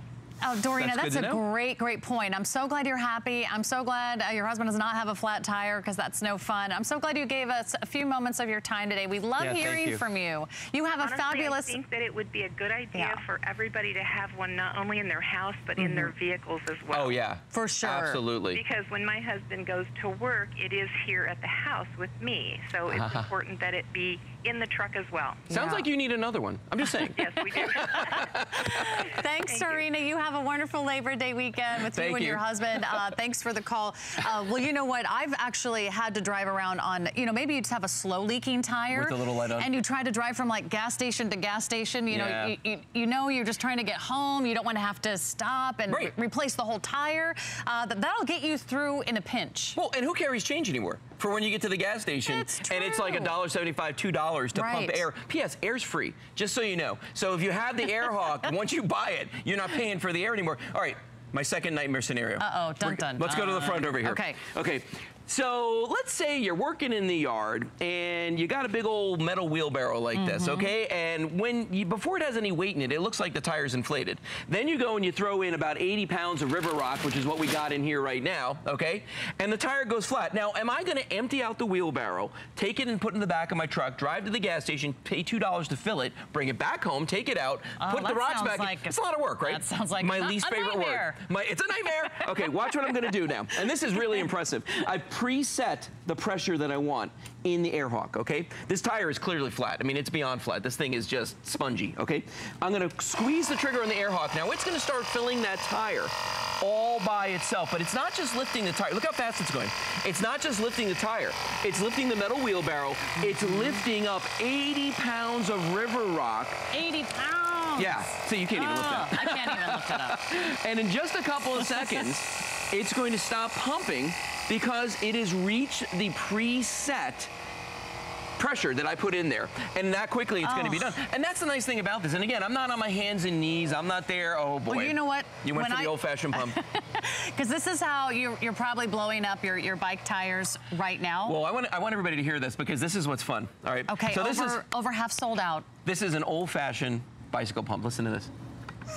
Oh, Dorina, That's that's, a know. great, great point. I'm so glad you're happy. I'm so glad uh, your husband does not have a flat tire because that's no fun. I'm so glad you gave us a few moments of your time today. We love Yeah, hearing you. from you. You have a Honestly, fabulous. I think that it would be a good idea Yeah. for everybody to have one not only in their house but in their vehicles as well. Oh, yeah. For sure. Absolutely. Because when my husband goes to work, it is here at the house with me. So it's important that it be in the truck as well. Sounds Yeah. like you need another one. I'm just saying. Yes, we do. Thanks, Thank you. Serena. You. have a wonderful Labor Day weekend with Thank you and you. your husband. Uh, thanks for the call. Uh, well, you know what? I've actually had to drive around on, you know, maybe you just have a slow leaking tire. With the little light on. And you try to drive from like gas station to gas station. You Yeah. know, you, you, you know you're just trying to get home. You don't want to have to stop and Right. re- replace the whole tire. Uh, that, that'll get you through in a pinch. Well, and who carries change anymore? For when you get to the gas station and it's like true. $1.75, $2 to pump air. P.S. Air's free, just so you know. So if you have the AirHawk, once you buy it, you're not paying for the air anymore. All right, my second nightmare scenario. Uh-oh, dun, dun, Let's go to the front over here. Okay. Okay. So let's say you're working in the yard and you got a big old metal wheelbarrow like this, Mm-hmm. okay? And when you, before it has any weight in it, it looks like the tire's inflated. Then you go and you throw in about 80 pounds of river rock, which is what we got in here right now, okay? And the tire goes flat. Now, am I gonna empty out the wheelbarrow, take it and put it in the back of my truck, drive to the gas station, pay $2 to fill it, bring it back home, take it out, Oh, put the rocks back in. like- It's a lot of work, right? that sounds like my a- least favorite nightmare. word. My, it's a nightmare. Okay, watch what I'm gonna do now. And this is really impressive. I've preset the pressure that I want in the Airhawk, okay? This tire is clearly flat. I mean, it's beyond flat. This thing is just spongy, okay? I'm gonna squeeze the trigger on the Airhawk. Now it's gonna start filling that tire. all by itself. But it's not just lifting the tire. Look how fast it's going. It's not just lifting the tire. It's lifting the metal wheelbarrow. It's lifting up 80 pounds of river rock. 80 pounds. Yeah, so you can't even lift Oh, that. I can't even lift it up. And in just a couple of seconds, it's going to stop pumping because it has reached the preset pressure that I put in there. And that quickly it's going to be Oh. done. And that's the nice thing about this. And again, I'm not on my hands and knees. I'm not there. Oh boy. Well, you know what? You went When for the old-fashioned pump. Because this is how you're, you're probably blowing up your, your bike tires right now. well, I want I want everybody to hear this because this is what's fun. All right. okay, So this over, is over half sold out. this is an old-fashioned bicycle pump. Listen to this.